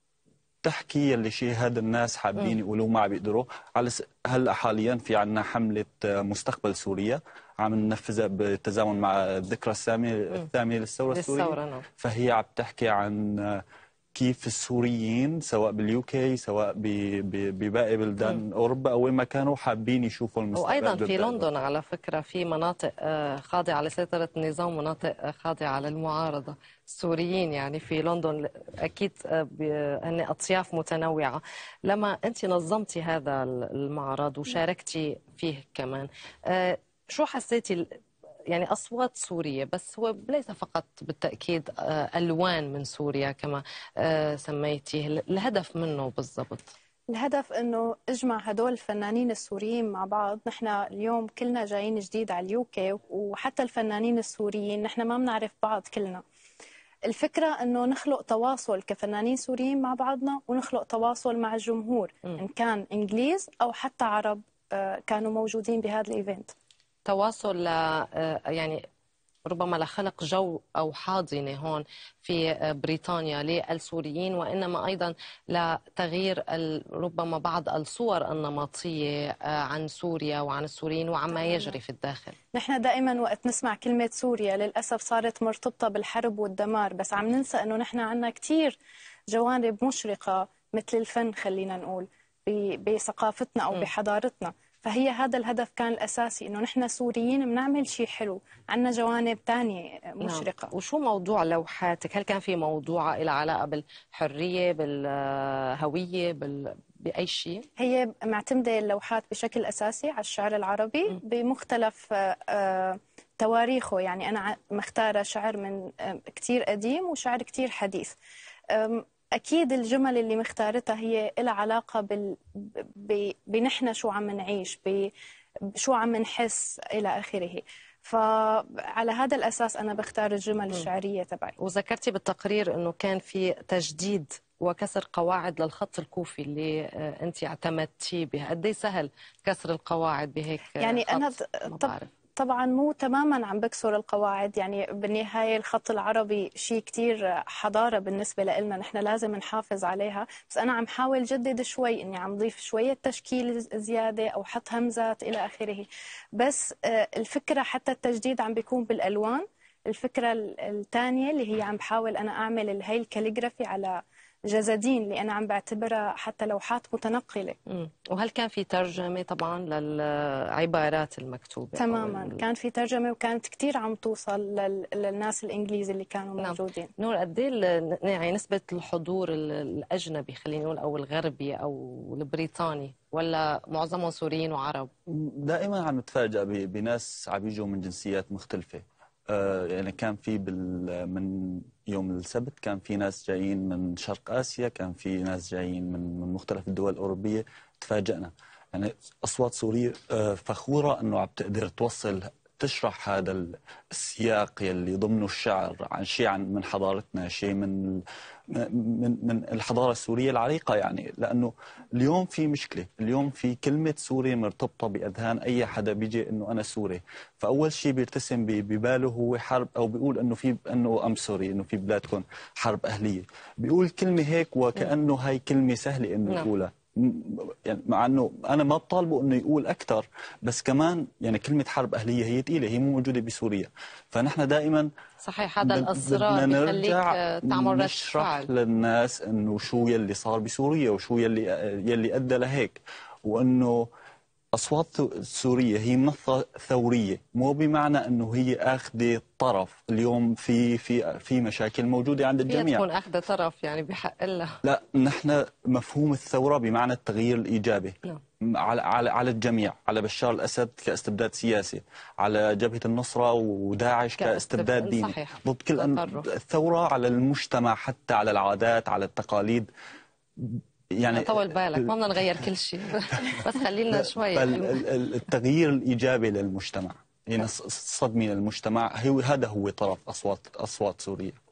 تحكي يلي شيء هذا الناس حابين يقولوه ما عم بيقدروا. على س... هلا حاليا في عندنا حملة مستقبل سوريا؟ عم ننفذها بالتزامن مع الذكرى الثامنه الثامنة للثورة السورية. نعم. فهي عم تحكي عن كيف السوريين سواء باليوكي سواء بباقي بلدان أوروبا أو وين ما كانوا حابين يشوفوا المستقبل وأيضا في لندن على فكرة في مناطق آه، خاضعة لسيطرة النظام ومناطق خاضعة للمعارضة. السوريين يعني في لندن أكيد آه، هن أطياف متنوعة. لما أنت نظمتي هذا المعرض وشاركتي فيه كمان آه، شو حسيتي يعني أصوات سورية بس هو ليس فقط بالتأكيد آه، ألوان من سوريا كما آه، سميتيه. الهدف منه بالضبط؟ الهدف إنه إجمع هدول الفنانين السوريين مع بعض. نحن اليوم كلنا جايين جديد على اليوكي وحتى الفنانين السوريين نحن ما بنعرف بعض كلنا. الفكرة أنه نخلق تواصل كفنانين سوريين مع بعضنا ونخلق تواصل مع الجمهور. إن كان إنجليز أو حتى عرب آه، كانوا موجودين بهذا الإيفنت. تواصل ل آه، يعني ربما لخلق جو أو حاضنة هون في آه، بريطانيا للسوريين وإنما أيضا لتغيير ربما بعض الصور النمطية آه، عن سوريا وعن السوريين وعما يجري في الداخل. نحن دائما وقت نسمع كلمة سوريا للأسف صارت مرتبطة بالحرب والدمار بس عم ننسى إنه نحن عندنا كثير جوانب مشرقة مثل الفن خلينا نقول بثقافتنا أو بحضارتنا. فهي هذا الهدف كان الأساسي إنه نحن سوريين بنعمل شيء حلو عندنا جوانب ثانية مشرقة نعم. وشو موضوع لوحاتك هل كان في موضوع له علاقة بالحرية بالهوية بال... بأي شيء؟ هي معتمدة اللوحات بشكل أساسي على الشعر العربي م. بمختلف آه، تواريخه يعني أنا مختارة شعر من كتير قديم وشعر كتير حديث أكيد الجمل اللي مختارتها هي لها علاقة بال... ب... بنحن شو عم نعيش ب... شو عم نحس إلى آخره. فعلى هذا الأساس أنا بختار الجمل الشعرية تبعي. وذكرتي بالتقرير إنه كان في تجديد وكسر قواعد للخط الكوفي اللي آه، انت اعتمدتي بها. قد إيه سهل كسر القواعد بهيك يعني أنا طب طبعا مو تماما عم بكسر القواعد. يعني بالنهاية الخط العربي شيء كثير حضارة بالنسبة لنا نحن لازم نحافظ عليها. بس أنا عم حاول جدد شوي إني عم ضيف شوية تشكيل زيادة أو حط همزات إلى آخره. بس آه، الفكرة حتى التجديد عم بيكون بالألوان. الفكرة الثانية اللي هي عم بحاول أنا أعمل هي الكاليغرافي على جزدين اللي أنا عم بعتبرها حتى لوحات متنقلة. وهل كان في ترجمة طبعا للعبارات المكتوبة تماما. ال... كان في ترجمة وكانت كثير عم توصل لل... للناس الإنجليزي اللي كانوا نعم. موجودين. نور قد إيه يعني نسبة الحضور الأجنبي خلينا نقول أو الغربي أو البريطاني ولا معظمهم سوريين وعرب؟ دائما عم نتفاجئ بناس عم يجوا من جنسيات مختلفة. آه، يعني كان في من يوم السبت كان في ناس جايين من شرق آسيا كان في ناس جايين من من مختلف الدول الأوروبية. تفاجئنا يعني أصوات سورية آه، فخورة إنه عم تقدر توصل تشرح هذا السياق يلي ضمنه الشعر عن شيء عن من حضارتنا شيء من من من الحضارة السورية العريقة يعني. لأنه اليوم في مشكلة اليوم في كلمة سوري مرتبطة بأذهان أي حدا بيجي إنه أنا سوري. فأول شيء بيرتسم بباله هو حرب أو بيقول إنه في إنه ام سوري إنه في بلادكم حرب أهلية. بيقول كلمة هيك وكأنه هاي كلمة سهلة إنه نعم. يقولها. يعني مع إنه أنا ما بطالبه إنه يقول أكثر بس كمان يعني كلمة حرب أهلية هي ثقيله هي مو موجودة بسوريا. فنحن دائما صحيح هذا الاصرار بخليك تعمل نشرح للناس إنه شو يلي صار بسوريا وشو يلي يلي أدى لهيك وإنه أصوات سورية هي منصة ثورية مو بمعنى إنه هي أخذة طرف اليوم في في في مشاكل موجودة عند الجميع تكون اخذ طرف يعني بحق لها لا نحن مفهوم الثورة بمعنى التغيير الإيجابي نعم. على على على الجميع على بشار الأسد كاستبداد سياسي على جبهة النصرة وداعش كاستبداد ديني صحيح. ضد كل أن تطرف. الثورة على المجتمع حتى على العادات على التقاليد يعني طول بالك ما بدنا نغير كل شيء. بس خلينا شوي التغيير الإيجابي للمجتمع. يعني الصدمه للمجتمع هو هذا هو طرف اصوات أصوات سوريا